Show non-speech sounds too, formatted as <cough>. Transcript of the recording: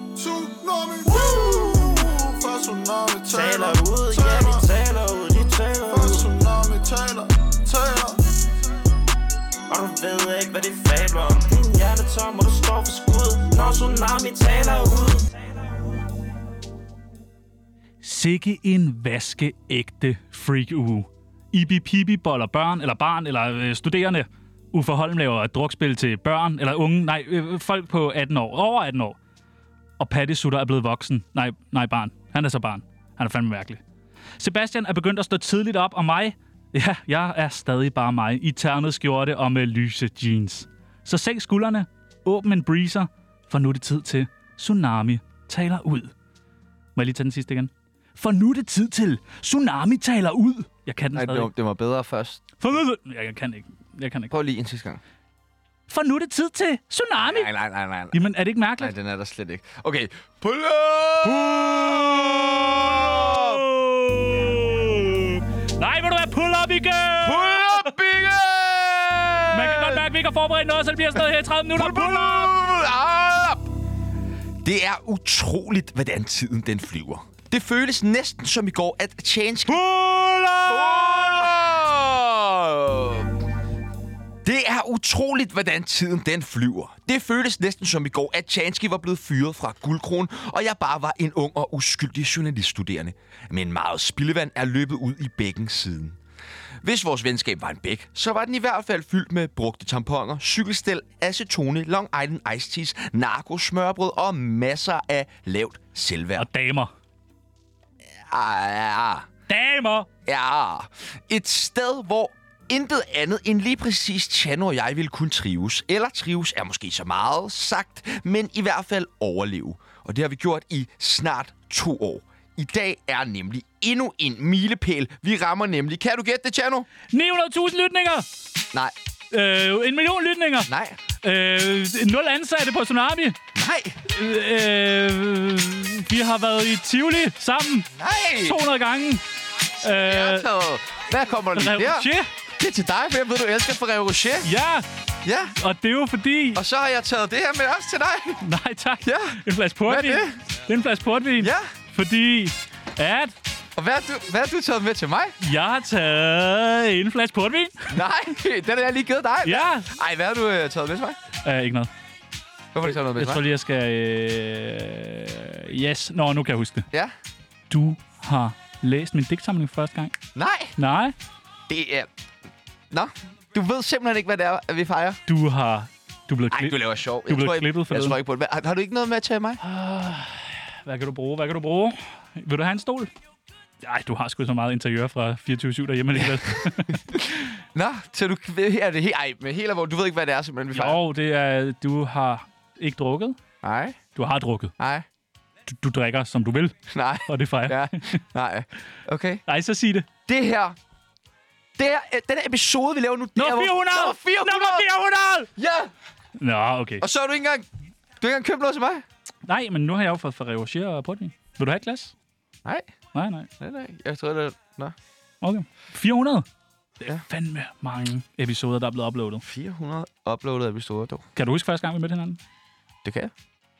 Tsunami Woo! For tsunami Taler ud, ja de taler ud, de taler For ud. tsunami taler, taler Og du ved ikke, hvad de fabler om. Din hjerne er tom, og du står for skud, når tsunami taler ud. Sikke en vaskeægte freak uge. Ibi Pibi boller børn, eller barn, eller øh, studerende. Uffe Holm laver et drukspil til børn, eller unge, nej, øh, folk på 18 år, over 18 år. Og Patty Sutter er blevet voksen. Nej, nej, barn. Han er så barn. Han er fandme mærkelig. Sebastian er begyndt at stå tidligt op, og mig, ja, jeg er stadig bare mig, i ternet skjorte og med lyse jeans. Så sænk skuldrene, åbn en breezer, for nu er det tid til Tsunami taler ud. Må jeg lige tage den sidste igen? For nu er det tid til Tsunami taler ud. Jeg kan den Nej, stadig. det var, det var bedre først. For nu... Jeg, jeg kan ikke. Jeg kan ikke. Prøv lige en sidste gang. For nu er det tid til Tsunami. Nej, nej, nej, nej. nej. Jamen, er det ikke Nej, mærkeligt? den er der slet ikke. Okay. Pull up! Nej, vil du være pull up igen? Pull up, Bigge! Man kan godt mærke, at vi ikke har forberedt noget, så det bliver stadig her i 30 minutter. Pull up! Pull up! Ah! Det er utroligt, hvordan tiden den flyver. Det føles næsten som i går, at Change... Pull up! Det er utroligt, hvordan tiden den flyver. Det føles næsten som i går, at Chansky var blevet fyret fra guldkronen, og jeg bare var en ung og uskyldig journaliststuderende. Men meget spildevand er løbet ud i bækken siden. Hvis vores venskab var en bæk, så var den i hvert fald fyldt med brugte tamponer, cykelstel, acetone, Long Island Ice Teas, narko, smørbrød og masser af lavt selvværd. Og damer. Ah, Damer! Ja, et sted, hvor intet andet end lige præcis Chano og jeg ville kunne trives. Eller trives er måske så meget sagt, men i hvert fald overleve. Og det har vi gjort i snart to år. I dag er nemlig endnu en milepæl. Vi rammer nemlig... Kan du gætte det, Chano? 900.000 lytninger! Nej, Øh, en million lytninger! nej, Øh, nul ansatte på Tsunami! nej, Øh, øh, vi har været i Tivoli sammen nej! 200 gange. Øh, Ærtaget. Hvad kommer der lige der? Ravsje. Det er til dig, for jeg ved, du elsker Ferrero Rocher. Ja, Ja, og det er jo fordi... og så har jeg taget det her med også til dig. Nej, tak. Ja. En flaske er portvin. det? Det er en flaske portvin. Ja. Fordi at Og hvad har du, hvad har du taget med til mig? jeg har taget en flaske portvin. Nej, den har jeg lige givet dig. Ja. Ej, hvad har du øh, taget med til mig? Uh, ikke noget. Hvorfor har du taget noget med Jeg til tror mig? lige, jeg skal... Øh... Yes. Nå, nu kan jeg huske det. Ja. Du har læst min digtsamling første gang. Nej, Nej. det er... Nå, du ved simpelthen ikke, hvad det er, at vi fejrer. Du har... Du er blevet Nej, du klip. laver sjov. blev jeg, klippet jeg forleden. tror ikke på det. Har, har du ikke noget med til mig? Hvad kan du bruge? Hvad kan du bruge? Vil du have en stol? Nej, du har sgu så meget interiør fra 24-7 derhjemme alligevel. Nå, så du er det helt... Ej, men helt alvorligt. Du ved ikke, hvad det er, simpelthen, vi <laughs> fejrer. jo, det er... Du har ikke drukket. Nej, Du har drukket. nej, Du, du drikker, som du vil, nej, og det fejrer. ja, nej. Okay. Nej, så sig det. det her... Det her, øh, den her episode, vi laver nu... det er Nummer vores- 400! Nummer 400! Nummer 400! Ja! Nå, okay. Og så har du ikke engang... Du har ikke engang købt noget til mig? Nej, men nu har jeg jo fået Ferrero Rocher og portvin. Vil du have et glas? Nej. Nej, nej. Nej, nej. Jeg tror, det er... Nå. Okay. 400? Det er Ja. fandme mange episoder, der er blevet uploadet. 400 uploadede episoder, dog. Kan du huske første gang, vi mødte hinanden? Det kan jeg.